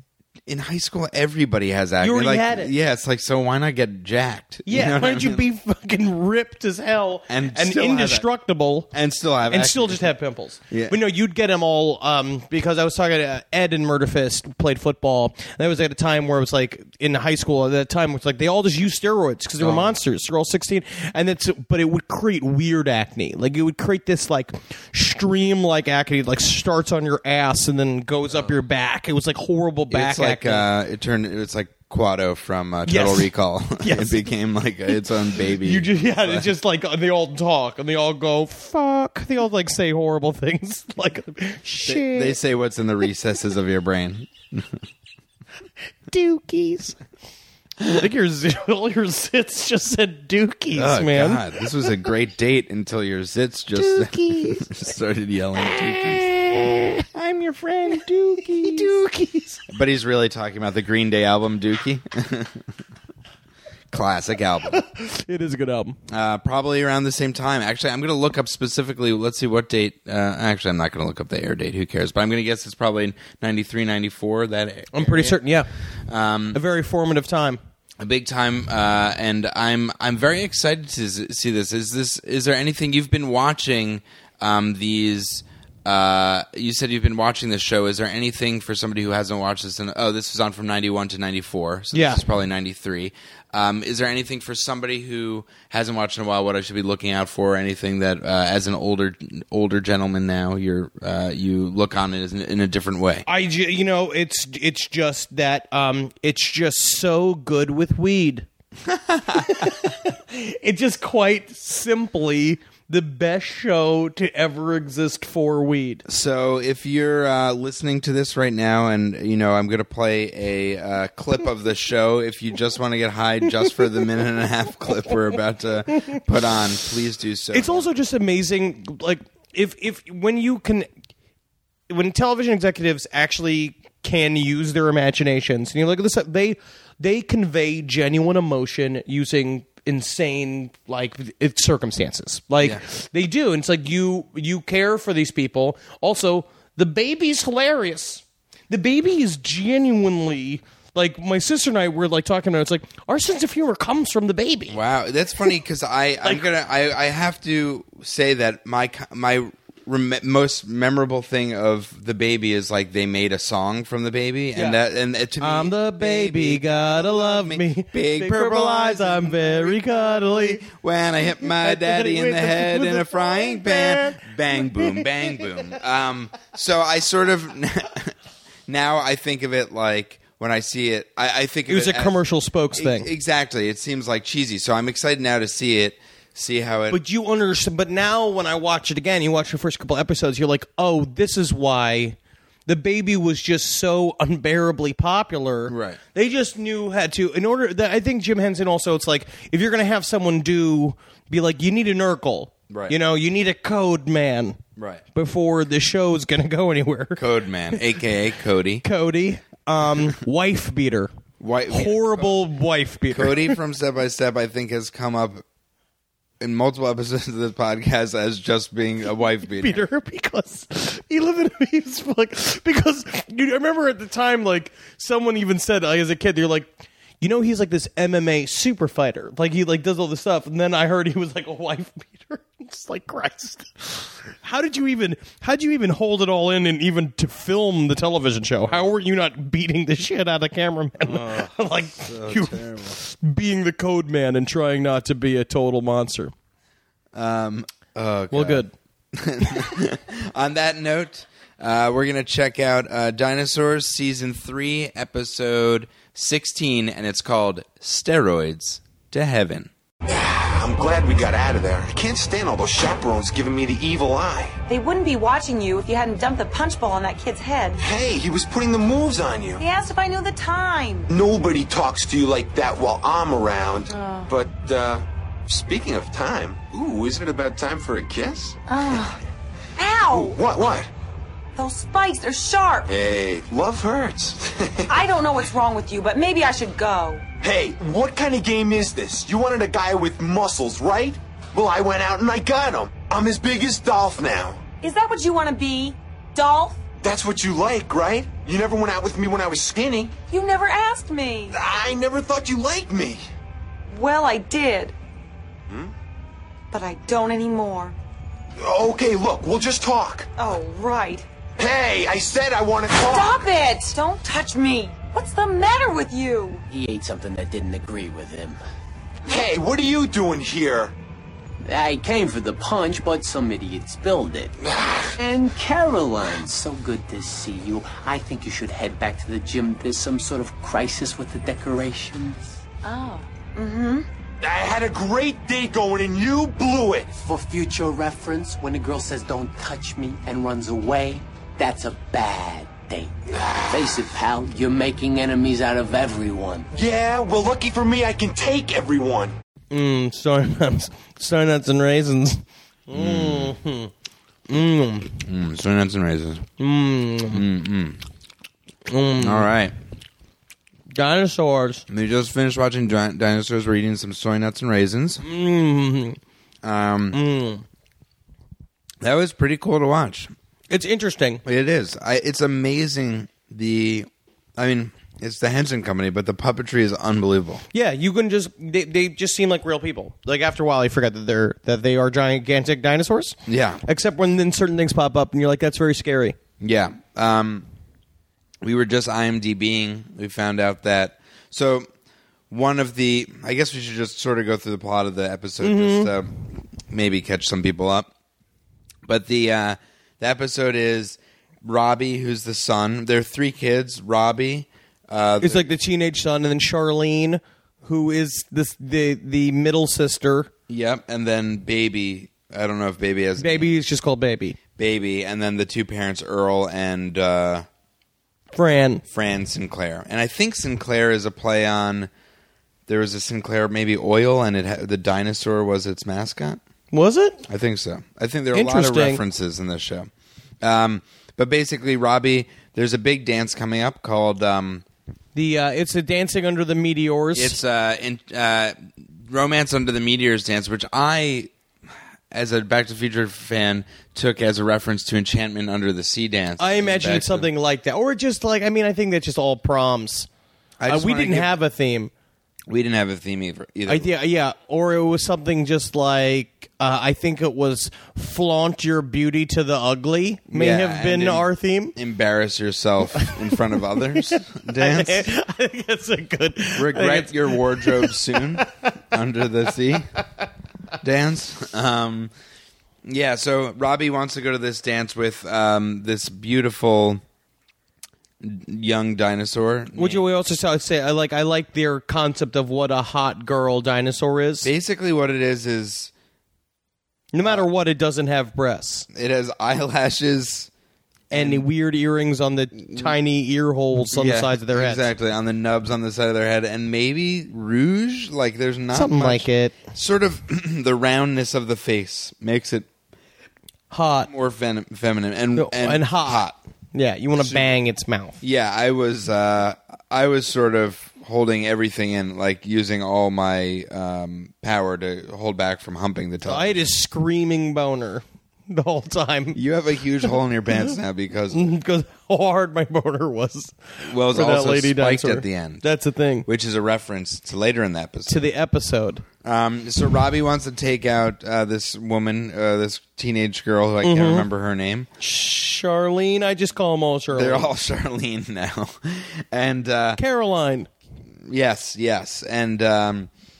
in high school, everybody has acne. already like, had it. Yeah, it's like, so why not get jacked? You Yeah, know what why I don't you mean? be fucking ripped as hell And still have it. indestructible? And still have and acne. still just have pimples. Yeah. But no, you'd get them all um, because I was talking to uh, Ed and Murderfist played football. And that was at a time where it was like in high school at that time it was like they all just used steroids because they were monsters. They're all sixteen, and that's but it would create weird acne. Like it would create this like stream like acne, like starts on your ass and then goes up your back. It was like horrible back It's like, acne. uh, it turned, it's like Quado from uh, Yes. Total Recall. Yes. it became like its own baby. you just yeah, it's just like uh, they all talk and they all go fuck. They all like say horrible things like shit. they say what's in the recesses of your brain. dookies. like your z- all your zits just said dookies, Oh, man. God. This was a great date until your zits just Dookies. started yelling. dookies. I'm your friend, dookies. dookies. But he's really talking about the Green Day album, Dookie. Classic album. It is a good album. Uh, probably around the same time. Actually, I'm going to look up specifically. Let's see what date. Uh, actually, I'm not going to look up the air date. Who cares? But I'm going to guess it's probably 93, 94. That I'm pretty certain, yeah. Um, a very formative time. a big time. Uh, and I'm I'm very excited to s- see this. Is this is there anything you've been watching? Um, these. Uh, Uh, you said you've been watching this show. Is there anything for somebody who hasn't watched this? And oh, this was on from ninety one to ninety four, so Yeah. this is probably ninety three. Um, is there anything for somebody who hasn't watched in a while? What I should be looking out for? Anything that, uh, as an older older gentleman now, you're uh, you look on it in, in a different way. I, ju- you know, it's it's just that um, it's just so good with weed. it's just quite simply the best show to ever exist for weed. So if you're uh, listening to this right now, and you know I'm going to play a uh, clip of the show. If you just want to get high, just for the minute and a half clip we're about to put on, please do so. It's also just amazing, like if if when you can, when television executives actually can use their imaginations, and you look at this, they they convey genuine emotion using insane like it- circumstances, like they do. And it's like you you care for these people. Also, the baby's hilarious. The baby is genuinely. Like my sister and I were like talking about, it. it's like our sense of humor comes from the baby. Wow, that's funny because I I'm gonna I, I have to say that my co- my rem- most memorable thing of the baby is like they made a song from the baby and Yeah. that and it- to me I'm the baby, gotta love me. Big purple eyes, I'm very cuddly. when I hit my daddy in the head in a frying pan. Bang, boom, bang, boom. Um, so I sort of now I think of it like when I see it, I, I think of It was a as- commercial spokes E- thing. Exactly, it seems like cheesy. So I'm excited now to see it, see how it. But you understand. But now, when I watch it again, you watch the first couple episodes, you're like, oh, this is why the baby was just so unbearably popular. Right. They just knew how to. In order, that I think Jim Henson also. It's like if you're gonna have someone do, be like, you need an Urkel. Right. You know, you need a code man. Right. Before the show's gonna go anywhere. Code Man, aka Cody. Cody, um, wife beater. Wife- horrible wife beater. Cody from Step by Step, I think, has come up in multiple episodes of this podcast as just being a wife beater. Peter because he lived in he's like because you I remember at the time like someone even said like, as a kid they're like you know he's like this MMA super fighter like he like does all this stuff and then I heard he was like a wife beater it's like Christ how did you even how did you even hold it all in and even to film the television show how were you not beating the shit out of cameraman Oh, like you being the code man and trying not to be a total monster Um, oh, well God. good On that note, uh, we're going to check out uh, Dinosaurs Season 3, Episode 16, and it's called Steroids to Heaven. I'm glad we got out of there. I can't stand all those chaperones giving me the evil eye. They wouldn't be watching you if you hadn't dumped the punch bowl on that kid's head. Hey, he was putting the moves on you. He asked if I knew the time. Nobody talks to you like that while I'm around. But, uh, speaking of time, ooh, isn't it about time for a kiss? Ow! What, what? Those spikes, they're sharp. Hey, love hurts. I don't know what's wrong with you, but maybe I should go. hey, what kind of game is this? You wanted a guy with muscles, right? Well, I went out and I got him. I'm as big as Dolph now. Is that what you want to be? Dolph? That's what you like, right? You never went out with me when I was skinny. You never asked me. I never thought you liked me. Well, I did. But I don't anymore. Okay, look, we'll just talk. Oh, right. Hey, I said I want to talk. Stop it! Don't touch me! What's the matter with you? He ate something that didn't agree with him. Hey, what are you doing here? I came for the punch, but some idiot spilled it. and Caroline, so good to see you. I think you should head back to the gym. There's some sort of crisis with the decorations. I had a great day going and you blew it. For future reference, when a girl says don't touch me and runs away, that's a bad date. Face it, pal, you're making enemies out of everyone. Yeah, well, lucky for me, I can take everyone. Soy nuts, soy nuts and raisins. Mm, so nuts and raisins. Mm. Mm-mm. All right. Dinosaurs. We just finished watching Di- Dinosaurs. We're eating some soy nuts and raisins. Mm. Um, That was pretty cool to watch. It's interesting. It is. I, it's amazing the. I mean, It's the Henson Company, but the puppetry is unbelievable. Yeah, you can just they, they just seem like real people. Like after a while, you forget that they're that they are gigantic dinosaurs. Yeah. Except when then certain things pop up and you're like, that's very scary. Yeah. Um, we were just IMDBing. We found out that. So, one of the. I guess we should just sort of go through the plot of the episode just to maybe catch some people up. But the, uh, the episode is Robbie, who's the son. There are three kids Robbie. Uh, It's like the teenage son, and then Charlene, who is this the the middle sister. yep. And then Baby. I don't know if Baby has. Baby is just called Baby Baby. And then the two parents, Earl and. Uh, Fran. Fran Sinclair, and I think Sinclair is a play on. There was a Sinclair, maybe oil, and it ha- the dinosaur was its mascot. Was it? I think so. I think there are a lot of Interesting. references in this show. Um, but basically, Robbie, there's a big dance coming up called um, The uh, it's a dancing under the meteors. it's uh, in, uh, Romance Under the Meteors Dance, which I, as a Back to the Future fan, took as a reference to Enchantment Under the Sea Dance. I imagine Back it's to the- something like that, or just like I mean, I think that's just all proms. I Uh, just we wanna didn't give- have a theme. We didn't have a theme either. either. I, yeah, yeah, or it was something just like uh, I think it was flaunt your beauty to the ugly may Yeah, have been and em- our theme. Embarrass yourself in front of others. I Dance. think that's a good. Regret your wardrobe soon. Under the sea. Dance. Um, yeah, so Robbie wants to go to this dance with um, this beautiful young dinosaur. Would you also sa- say I like I like their concept of what a hot girl dinosaur is. Basically, what it is is No matter what, it doesn't have breasts it has eyelashes. and weird earrings on the tiny ear holes on the Mm. Yeah, sides of their heads. Exactly, on the nubs on the side of their head, and maybe rouge. Like, there's not Something much- like it. Sort of the roundness of the face makes it Hot more fem- feminine and No, and, and hot. Yeah, you want to bang its mouth. Yeah, I was uh, I was sort of holding everything in, like using all my um, power to hold back from humping the I television. had a screaming boner the whole time. you have a huge hole in your pants now because because how hard my boner was. Well, it's for Mm-hmm. that also lady spiked dinosaur. at the end. That's the thing. which is a reference to later in the episode. To the episode, Um, so Robbie wants to take out uh, this woman, uh, this teenage girl who I Mm-hmm. can't remember her name. Charlene. I just call them all Charlene. They're all Charlene now, and uh, Caroline. Yes, yes, and um,